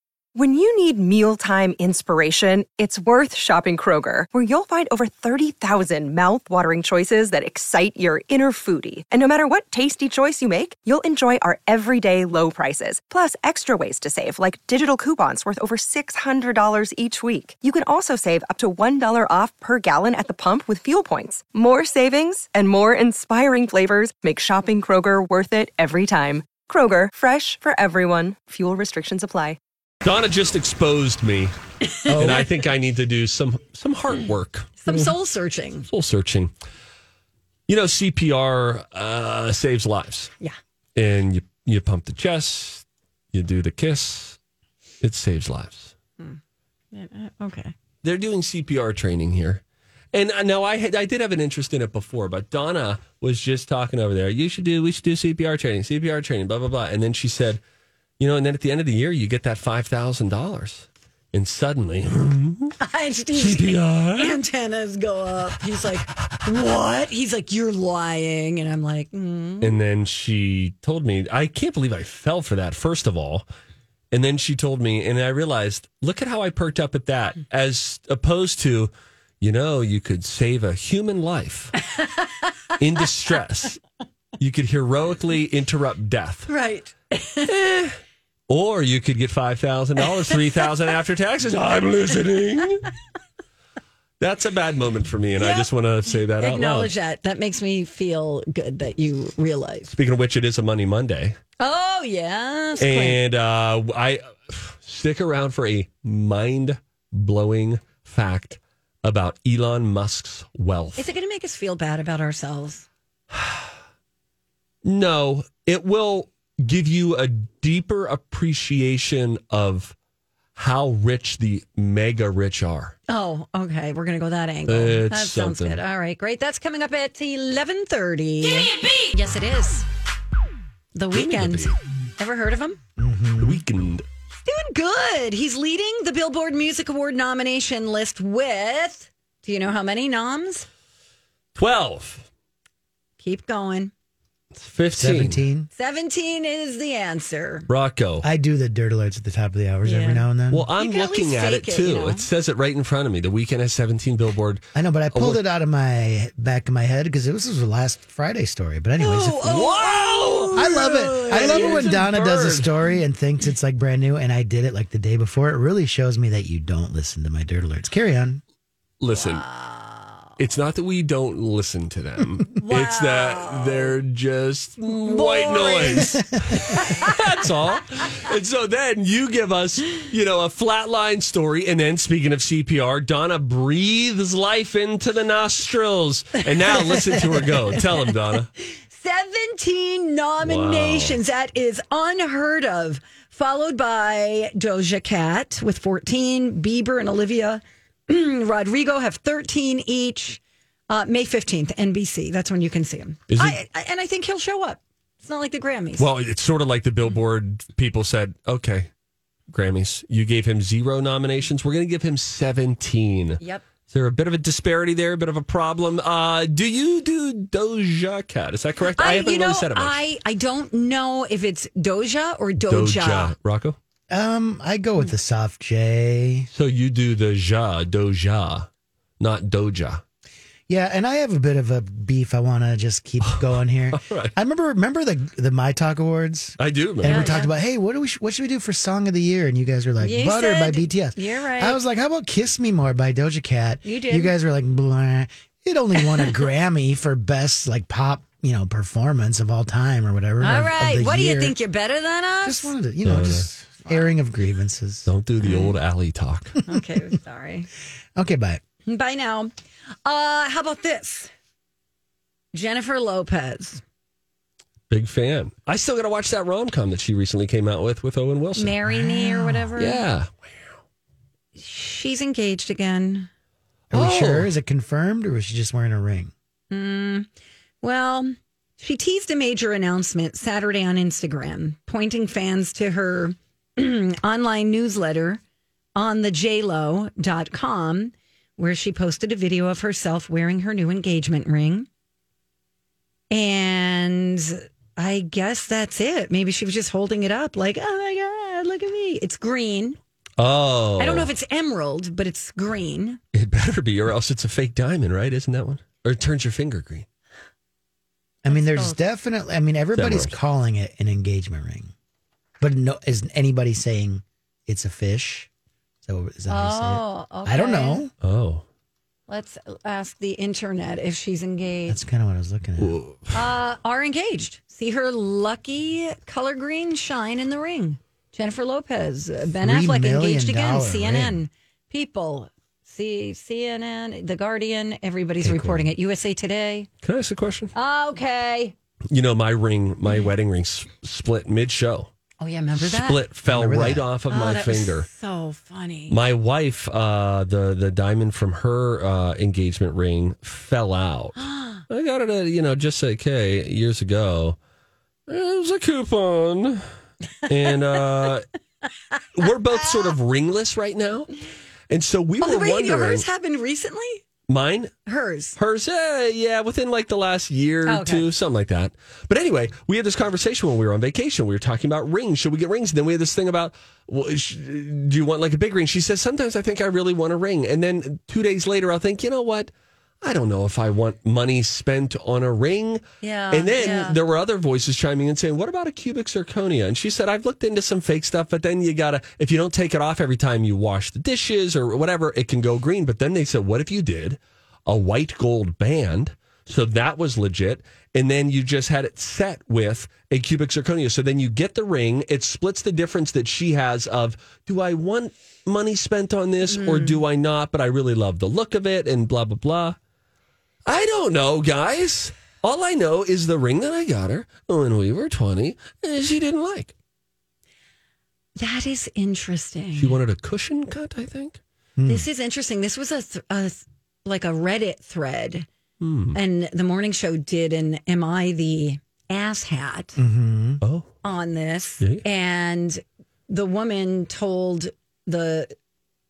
When you need mealtime inspiration, it's worth shopping Kroger, where you'll find over 30,000 mouthwatering choices that excite your inner foodie. And no matter what tasty choice you make, you'll enjoy our everyday low prices, plus extra ways to save, like digital coupons worth over $600 each week. You can also save up to $1 off per gallon at the pump with fuel points. More savings and more inspiring flavors make shopping Kroger worth it every time. Kroger, fresh for everyone. Fuel restrictions apply. Donna just exposed me, and I think I need to do some some hard work, Some soul searching. soul searching. You know, CPR uh, saves lives, Yeah. and you you pump the chest, you do the kiss, it saves lives. Okay. They're doing CPR training here, and uh, now I had, I did have an interest in it before, but Donna was just talking over there. You should do we should do CPR training, CPR training, blah blah blah, and then she said, you know, and then at the end of the year you get that five thousand dollars, and suddenly CPR. Antennas go up. He's like, what? He's like, you're lying. And I'm like, mm. And then she told me, I can't believe I fell for that, first of all. And then she told me, and I realized, look at how I perked up at that, as opposed to, you know, you could save a human life in distress. You could heroically interrupt death, right. Or you could get five thousand dollars, three thousand after taxes. I'm listening. That's a bad moment for me, and I just want to say that out. Acknowledge that. That makes me feel good that you realize. Speaking of which, it is a Money Monday. Oh, yes. And uh, I stick around for a mind blowing fact about Elon Musk's wealth. Is it going to make us feel bad about ourselves? no, it will give you a deeper appreciation of how rich the mega rich are. Oh, okay. We're going to go that angle. It's that sounds something. good. All right, great. That's coming up at 11.30. Give me a beat. Yes, it is. The Weeknd. Ever heard of him? Mm-hmm. The Weeknd. Doing good. He's leading the Billboard Music Award nomination list with, do you know how many noms? 12, Keep going. 15. 17. 17 is the answer. Rocco. I do the dirt alerts at the top of the hours Yeah. every now and then. well, I'm You can at looking least at it fake it, too. you know? It says it right in front of me. The Weeknd has 17 Billboard. I know, but I pulled what- it out of my back of my head because it was this was the last Friday story. But anyways, oh, if- oh, Wow! Oh, I love it. I love it when Just Donna does a story and thinks it's like brand new, and I did it like the day before. It really shows me that you don't listen to my dirt alerts. Carry on. Listen, it's not that we don't listen to them. It's that they're just white noise. That's all. And so then you give us, you know, a flatline story. And then speaking of CPR, Donna breathes life into the nostrils. And now listen to her go. Tell him, Donna. 17 nominations. That is unheard of. Followed by Doja Cat with 14. Bieber and Olivia Rodrigo have 13 each. Uh, May 15th, NBC. That's when you can see him. I, I, and I think he'll show up. It's not like the Grammys. Well, it's sort of like the Billboard people said, okay, Grammys, you gave him zero nominations. We're going to give him 17. yep. Is there a bit of a disparity there, a bit of a problem? Uh, do you do Doja Cat? Is that correct? I, haven't you know, really said it much. I, I don't know if it's Doja or Doja. Doja. Rocco? Um, I go with the soft J. So you do the Ja, Doja, not Doja. Yeah, and I have a bit of a beef. I want to just keep going here. right. I remember remember the the My Talk Awards. I do, And man. we talked about, hey, what do we what should we do for song of the year? And you guys were like, You Butter by said- BTS. You're right. I was like, how about Kiss Me More by Doja Cat? You did. You guys were like, blah. It only won a Grammy for best like pop, you know, performance of all time or whatever. All of- of right. the What do you think? You're better than us? Just wanted to, you know, just airing of grievances. Don't do the old alley talk. okay, sorry. Okay, bye. Bye now. Uh, how about this? Jennifer Lopez. Big fan. I still got to watch that rom com that she recently came out with with Owen Wilson. Marry me or whatever. yeah. She's engaged again. Are we Oh. sure? Is it confirmed or was she just wearing a ring? Hmm. Well, she teased a major announcement Saturday on Instagram, pointing fans to her online newsletter on the jlo.com, where she posted a video of herself wearing her new engagement ring. And I guess that's it. Maybe she was just holding it up like, oh my God, look at me. It's green. Oh. I don't know if it's emerald, but it's green. It better be, or else it's a fake diamond, right? Isn't that one? Or it turns your finger green. I mean, there's definitely. I mean, everybody's Emerald. calling it an engagement ring, but no, is anybody saying it's a fish? So is that how you say Oh. I don't know. Oh. Let's ask the internet if she's engaged. That's kind of what I was looking at. uh, are engaged. See her lucky color green shine in the ring. Jennifer Lopez, uh, Ben Three Affleck million engaged again. dollar CNN, ring. people, see CNN, The Guardian. Everybody's reporting it. USA Today. Can I ask a question? Okay. You know, my ring, my wedding ring s- split mid show. Oh yeah, remember that? Split, fell Remember right that. off of Oh, my that was finger. so funny. My wife, uh, the the diamond from her uh, engagement ring fell out. I got it at you know just okay years ago. It was a coupon, and uh, we're both sort of ringless right now. And so we oh, were wait, wondering. hers happened recently. Mine, Hers. hers, eh, yeah, within like the last year Oh, or okay. two, something like that. But anyway, we had this conversation when we were on vacation. We were talking about rings. Should we get rings? And then we had this thing about, well, sh- do you want like a big ring? She says, sometimes I think I really want a ring. And then two days later, I'll think, you know what? I don't know if I want money spent on a ring. Yeah, And then yeah. there were other voices chiming in saying, what about a cubic zirconia? And she said, I've looked into some fake stuff, but then you gotta, if you don't take it off every time you wash the dishes or whatever, it can go green. But then they said, what if you did a white gold band? So that was legit. And then you just had it set with a cubic zirconia. So then you get the ring. It splits the difference that she has of do I want money spent on this or mm-hmm. do I not? But I really love the look of it and blah, blah, blah. I don't know, guys. All I know is the ring that I got her when we were 20, eh, she didn't like. That is interesting. She wanted a cushion cut, I think. This is interesting. This was a, th- a th- like a Reddit thread, and the morning show did an "Am I the ass hat?" Oh, on this, Yeah. and the woman told the